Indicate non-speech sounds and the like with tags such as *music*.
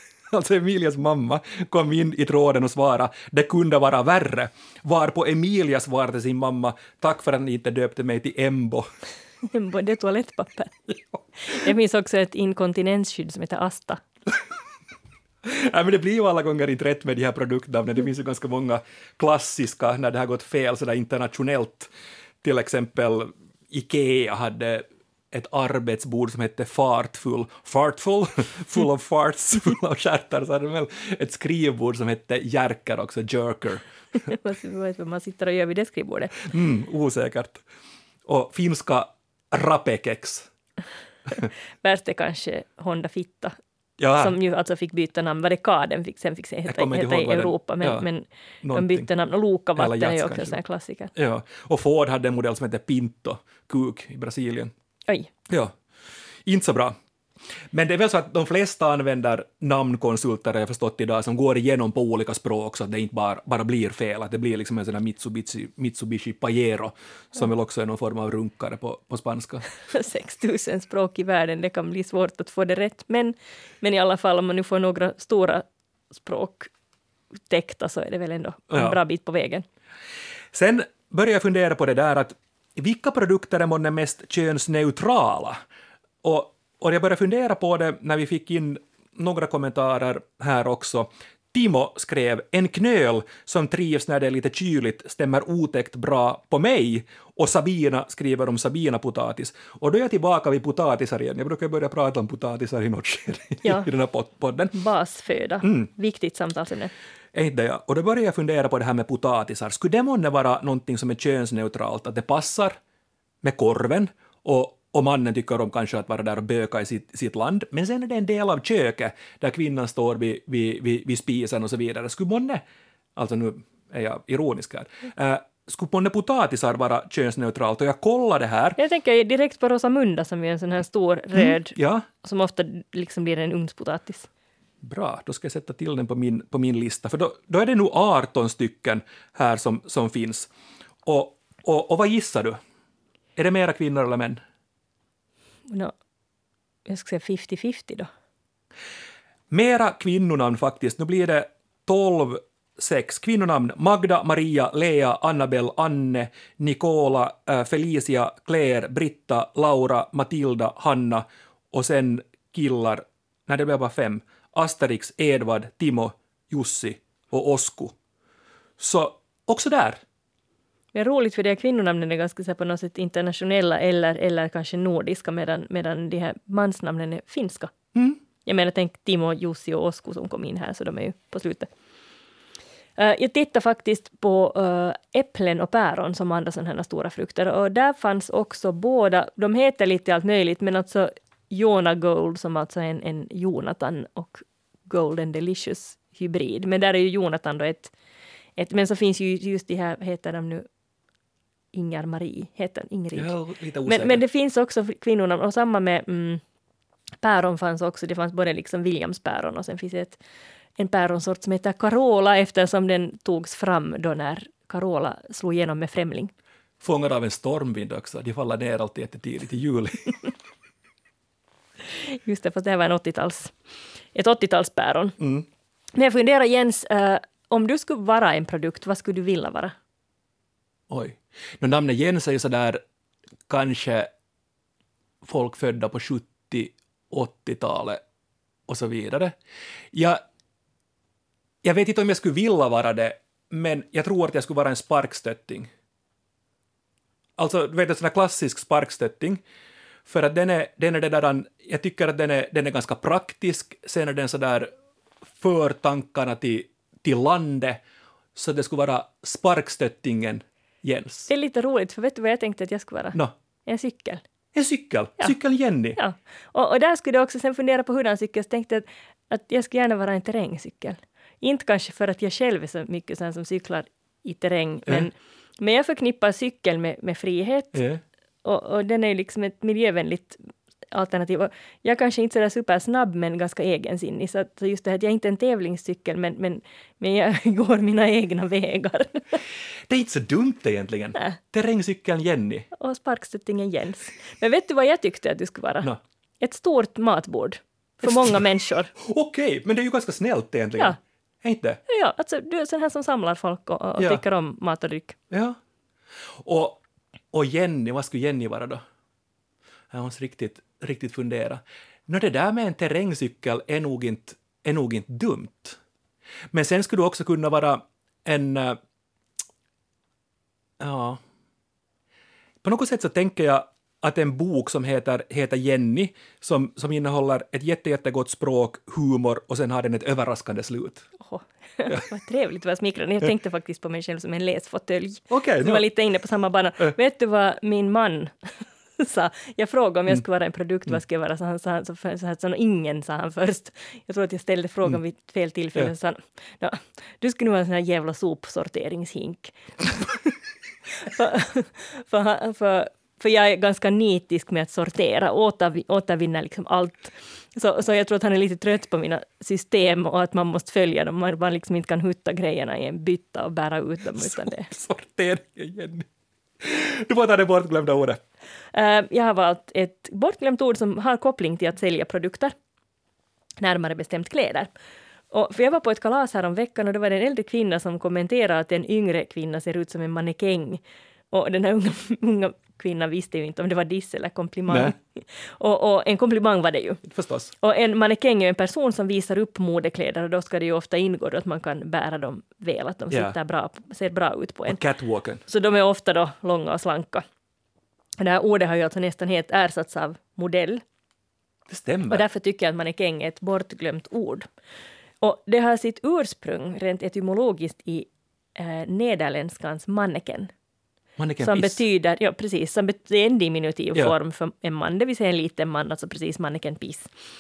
*laughs* alltså Emilias mamma, kom in i tråden och svarade ”det kunde vara värre”, varpå Emilia svarade sin mamma ”tack för att ni inte döpte mig till Embo”. *laughs* Embo, det är toalettpapper. ja. *laughs* Det finns också ett inkontinensskydd som heter Asta. Nej, men det blir ju alla gånger inte rätt med de här produktnamnen. Det finns ju ganska många klassiska när det har gått fel sådär internationellt. Till exempel Ikea hade ett arbetsbord som hette Fartfull, Fartful, *laughs* full of farts, *laughs* full av stjärtar, så hade de väl ett skrivbord som hette Jerker också, Jerker. *laughs* Vad man sitter och gör vid det skrivbordet. Mm, osäkert. Och finska Rapekex. Värst är kanske Honda Fitta, Ja, som ju alltså fick byta namn. Var det K den fick, sen fick heta, inte heta ihåg i Europa, men, ja, men de bytte namn. Och Lokavatten är ju också en klassiker. ja. Och Ford hade en modell som hette Pinto, kuk i Brasilien. Oj, Ja, inte så bra. Men det är väl så att de flesta använder namnkonsulter, jag förstått idag, som går igenom på olika språk så att det inte bara, bara blir fel, att det blir liksom en sån där Mitsubishi, Mitsubishi Pajero, som väl också är någon form av runkare på, på spanska. *laughs* 6000 språk i världen, det kan bli svårt att få det rätt. Men, men i alla fall, om man nu får några stora språk täckta så är det väl ändå en Ja. bra bit på vägen. Sen började jag fundera på det där att vilka produkter är månne mest könsneutrala? Och, och jag började fundera på det när vi fick in några kommentarer här också. Timo skrev en knöl som trivs när det är lite kyligt stämmer otäckt bra på mig. Och Sabina skriver om Sabina-potatis. Och då är jag tillbaka vid potatisar igen. Jag brukar börja prata om potatisar i något skede Ja. i den här pod- podden. Basföda, Mm. viktigt samtalsämne. Inte det, ja. Och då började jag fundera på det här med potatisar. Skulle det månne vara någonting som är könsneutralt, att det passar med korven och, och mannen tycker om kanske att vara där och böka i sitt, sitt land, men sen är det en del av köket där kvinnan står vid, vid, vid, vid spisen och så vidare. Skulle månne, alltså nu är jag ironisk här, äh, skulle månne potatisar vara könsneutralt? Och jag kollade här. Jag tänker direkt på Rosamunda som är en sån här stor röd, Ja, som ofta liksom blir en ugnspotatis. Bra, då ska jag sätta till den på min, på min lista, för då, då är det nog 18 stycken här som, som finns. Och, och, och vad gissar du? Är det mera kvinnor eller män? No, jag ska säga 50-50 då. Mera kvinnonamn faktiskt. Nu blir det 12 sex kvinnonamn. Magda, Maria, Lea, Annabel, Anne, Nicola, äh, Felicia, Claire, Britta, Laura, Matilda, Hanna och sen killar, nej det blev bara fem. Asterix, Edvard, Timo, Jussi och Osku. Så också där. Det är roligt för de här kvinnonamnen är ganska så på något sätt internationella eller, eller kanske nordiska medan, medan de här mansnamnen är finska. Mm. Jag menar, tänk Timo, Jussi och Osku som kom in här, så de är ju på slutet. Eh, jag tittade faktiskt på eh, äpplen och päron som andra sådana här stora frukter och där fanns också båda, de heter lite allt möjligt, men alltså Jona Gold som alltså är en, en Jonathan och Golden Delicious hybrid. Men där är ju Jonathan då ett, ett men så finns ju just de här, heter de nu Inger-Marie, heter Ingrid. Men, men det finns också kvinnorna, och samma med mm, päron fanns också, det fanns både liksom Williamspäron och sen finns det ett, en päronsort som heter Carola eftersom den togs fram då när Carola slog igenom med Främling. Fångad av en stormvind också. De faller ner alltid jättetidigt i juli. *laughs* Just det, fast det här var en 80-tals, ett 80-talspäron. Mm. Men jag funderar Jens, eh, om du skulle vara en produkt, vad skulle du vilja vara? Oj. Nu namnet Jens är ju sådär kanske folk födda på 70, 80-talet och så vidare. Jag, jag vet inte om jag skulle vilja vara det, men jag tror att jag skulle vara en sparkstötting. Alltså, du vet en sån här klassisk sparkstötting. För att den är, den är det där, jag tycker att den är, den är ganska praktisk, sen är den sådär för tankarna till, till landet, så det skulle vara sparkstöttingen Jens. Det är lite roligt, för vet du vad jag tänkte att jag skulle vara? Nå, En cykel. en cykel. Ja. Cykel Jenny. Ja. Och, och där skulle jag också sen fundera på hurdan cykel, så tänkte att, att jag skulle gärna vara en terrängcykel. Inte kanske för att jag själv är så mycket sån som cyklar i terräng, men, men jag förknippar cykel med, med frihet. Ja. Och, och den är ju liksom ett miljövänligt alternativ. Och jag kanske inte är supersnabb, men ganska egensinnig. Så, att, så just det här att jag är inte är en tävlingscykel, men, men, men jag *laughs* går mina egna vägar. *laughs* Det är inte så dumt egentligen. Nej. Terrängcykeln Jenny. och sparkstöttingen Jens. Men vet du vad jag tyckte att du skulle vara? Nå. Ett stort matbord. För många människor. *laughs* Okej, men det är ju ganska snällt egentligen. Ja. Är inte? Ja, alltså du är sån här som samlar folk och, och Ja. tycker om mat och dryck. Ja. Och, och Jenny, vad skulle Jenny vara då? Jag måste riktigt, riktigt fundera. Nå, det där med en terrängcykel är nog inte, är nog inte dumt. Men sen skulle du också kunna vara en... Eh, ja... På något sätt så tänker jag att en bok som heter, heter Jenny, som, som innehåller ett jätte, jättegott språk, humor och sen har den ett överraskande slut. Åh, *laughs* vad trevligt, vad smickrande. Jag tänkte faktiskt på mig själv som en läsfåtölj. Nu- jag var lite inne på samma bana. Vet du vad min man *laughs* sa? Jag frågade om jag skulle vara en produkt, vad ska jag vara? Så han sa, så, så, så, så, ingen sa han först. Jag tror att jag ställde frågan vid fel tillfälle. Ja. Så sa han, "Nå, du skulle vara en sån här jävla sopsorteringshink. *laughs* för, för, för, för jag är ganska nitisk med att sortera, återvi- återvinna liksom allt. Så, så jag tror att han är lite trött på mina system och att man måste följa dem. Man, man liksom inte kan hutta grejerna i en bytta och bära ut dem. Utan det. *laughs* Sorteringen, Jenny. Du får ta det bortglömda ordet. Eh, jag har valt ett bortglömt ord som har koppling till att sälja produkter, närmare bestämt kläder. Och för jag var på ett kalas här om veckan och det var en äldre kvinna som kommenterade att en yngre kvinna ser ut som en mannekäng. Och den här unga, *laughs* unga kvinnan visste ju inte om det var diss eller komplimang. *laughs* Och, och en komplimang var det ju. Förstås. Och en mannekäng är en person som visar upp modekläder och då ska det ju ofta ingå då att man kan bära dem väl, att de sitter bra, ser bra ut på en. Och catwalken. Så de är ofta då långa och slanka. Och Det här ordet har ju alltså nästan helt ersatts av modell Det stämmer. och därför tycker jag att mannekäng är ett bortglömt ord. Och det har sitt ursprung rent etymologiskt i eh, nederländskans manneken Mannequin som piss. betyder, ja precis, som det är en diminutiv Ja. form för en man, det vill säga en liten man, alltså precis manneken piss.